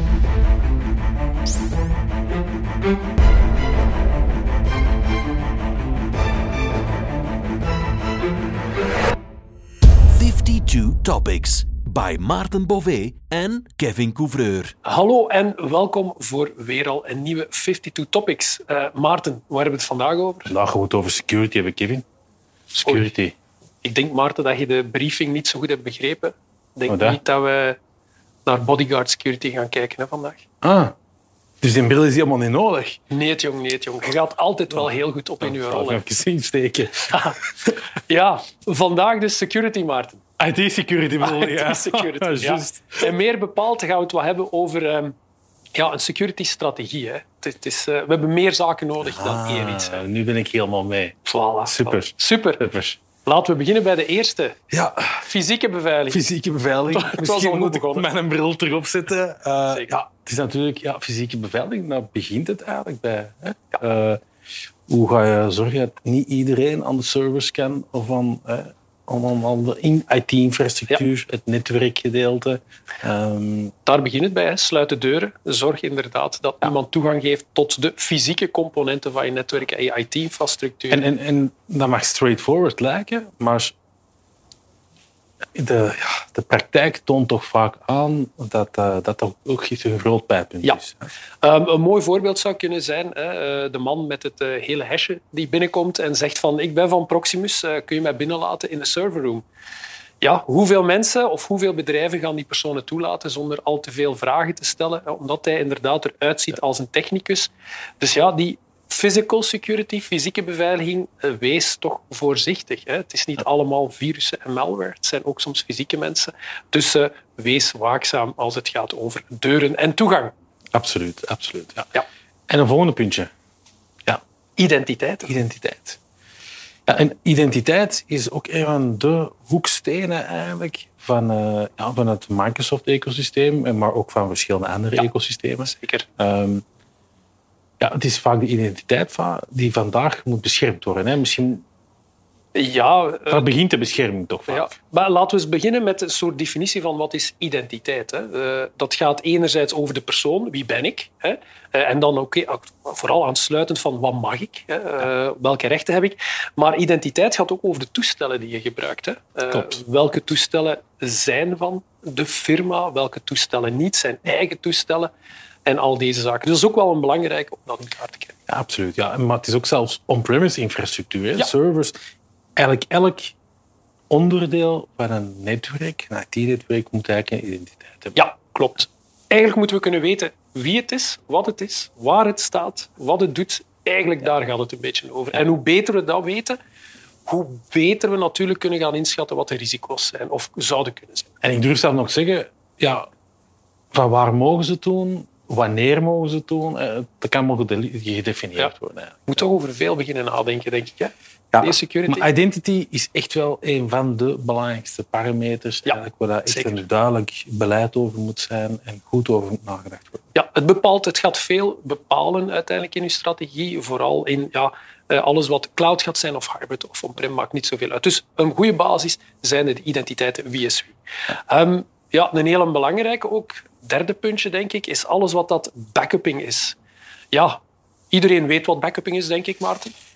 Fifty-two topics by Maarten Bové en Kevin Couvreur. Hallo en welkom voor weer al een nieuwe 52 Topics. Uh, Maarten, waar hebben we het vandaag over? Vandaag gaan we het over security hebben, Kevin. Security. Ik denk, Maarten, dat je de briefing niet zo goed hebt begrepen. Ik denk dat? niet dat we naar bodyguard security gaan kijken hè, vandaag. Ah, dus die bril is helemaal niet nodig. Nee, het jong, nee, het jong. Je gaat altijd wel heel goed op in je Ik rol. hè. even insteken. Ja, vandaag dus security, Maarten. IT-security bedoel ja. IT-security, ja. Juist. En meer bepaald gaan we het wat hebben over ehm, ja, een security-strategie. hè. Het, het is, eh, we hebben meer zaken nodig dan één iets. hè. Ah, nu ben ik helemaal mee. Voilà, Super. Super. Super. Laten we beginnen bij de eerste. Ja, Fysieke beveiliging. fysieke beveiliging. was al Misschien goed moet ik begonnen. mijn bril terug opzetten. Eh, Zeker. ja, het is natuurlijk ja, fysieke beveiliging. Daar begint het eigenlijk bij. Hè? Eh, hoe ga je zorgen dat niet iedereen aan de servers kan of aan, in- IT-infrastructuur, het netwerkgedeelte. Ehm, Daar begint het bij. Hè. Sluit de deuren. Zorg inderdaad dat iemand toegang geeft tot de fysieke componenten van je netwerk en je IT-infrastructuur. En, en, en dat mag straightforward lijken, maar de, ja, de praktijk toont toch vaak aan dat eh, dat toch ook een groot pijnpunt Ja. is. Ehm, een mooi voorbeeld zou kunnen zijn hè, eh, de man met het eh, hele hesje die binnenkomt en zegt van ik ben van Proximus, kun je mij binnenlaten in de serverroom? Ja, hoeveel mensen of hoeveel bedrijven gaan die personen toelaten zonder al te veel vragen te stellen, omdat hij inderdaad eruit ziet als een technicus. Dus ja, die physical security, fysieke beveiliging, eh, wees toch voorzichtig. Hè. Het is niet allemaal virussen en malware, het zijn ook soms fysieke mensen. Dus eh, wees waakzaam als het gaat over deuren en toegang. Absoluut, absoluut. Ja. Ja. En een volgende puntje. Ja, Identiteit. identiteit. Ja, en identiteit is ook een van de hoekstenen eigenlijk van, eh, ja, van het Microsoft-ecosysteem, maar ook van verschillende andere Ja. ecosystemen. Zeker. Ehm, ja, het is vaak de identiteit die vandaag moet beschermd worden. Hè. Misschien Ja, eh, Daar begint de bescherming toch vaak. ja, maar laten we eens beginnen met een soort definitie van wat is identiteit. Hè. Eh, dat gaat enerzijds over de persoon, wie ben ik? Hè? Eh, en dan ook vooral aansluitend van wat mag ik? Hè? Welke rechten heb ik? Maar identiteit gaat ook over de toestellen die je gebruikt. Hè? Klopt. welke toestellen zijn van de firma, welke toestellen niet, zijn eigen toestellen en al deze zaken. Dus ook wel een belangrijk om dat in kaart te krijgen. Ja, absoluut. Ja. Maar het is ook zelfs on-premise infrastructuur. Ja. servers. Eigenlijk elk onderdeel van een netwerk, een IT-netwerk, moet eigenlijk een identiteit hebben. Ja, klopt. Eigenlijk moeten we kunnen weten wie het is, wat het is, waar het staat, wat het doet. Eigenlijk daar gaat het een beetje over. En hoe beter we dat weten, hoe beter we natuurlijk kunnen gaan inschatten wat de risico's zijn of zouden kunnen zijn. En ik durf zelf nog zeggen, ja, van waar mogen ze het doen, wanneer mogen ze het doen, eh, dat kan gede- gedefinieerd Ja. worden. eigenlijk. Je moet toch over veel beginnen nadenken, denk ik. Hè? Ja, Deze security. Maar identity is echt wel een van de belangrijkste parameters Ja, eigenlijk, waar daar echt zeker. een duidelijk beleid over moet zijn en goed over moet nagedacht worden. Ja, het, bepaalt, het gaat veel bepalen uiteindelijk in je strategie. Vooral in ja, eh, alles wat cloud gaat zijn of hybrid of on-prem maakt niet zoveel uit. Dus een goede basis zijn de identiteiten wie is wie. Ja, een hele belangrijke ook, derde puntje denk ik, is alles wat dat backupping is. Ja, iedereen weet wat backupping is, denk ik, Maarten.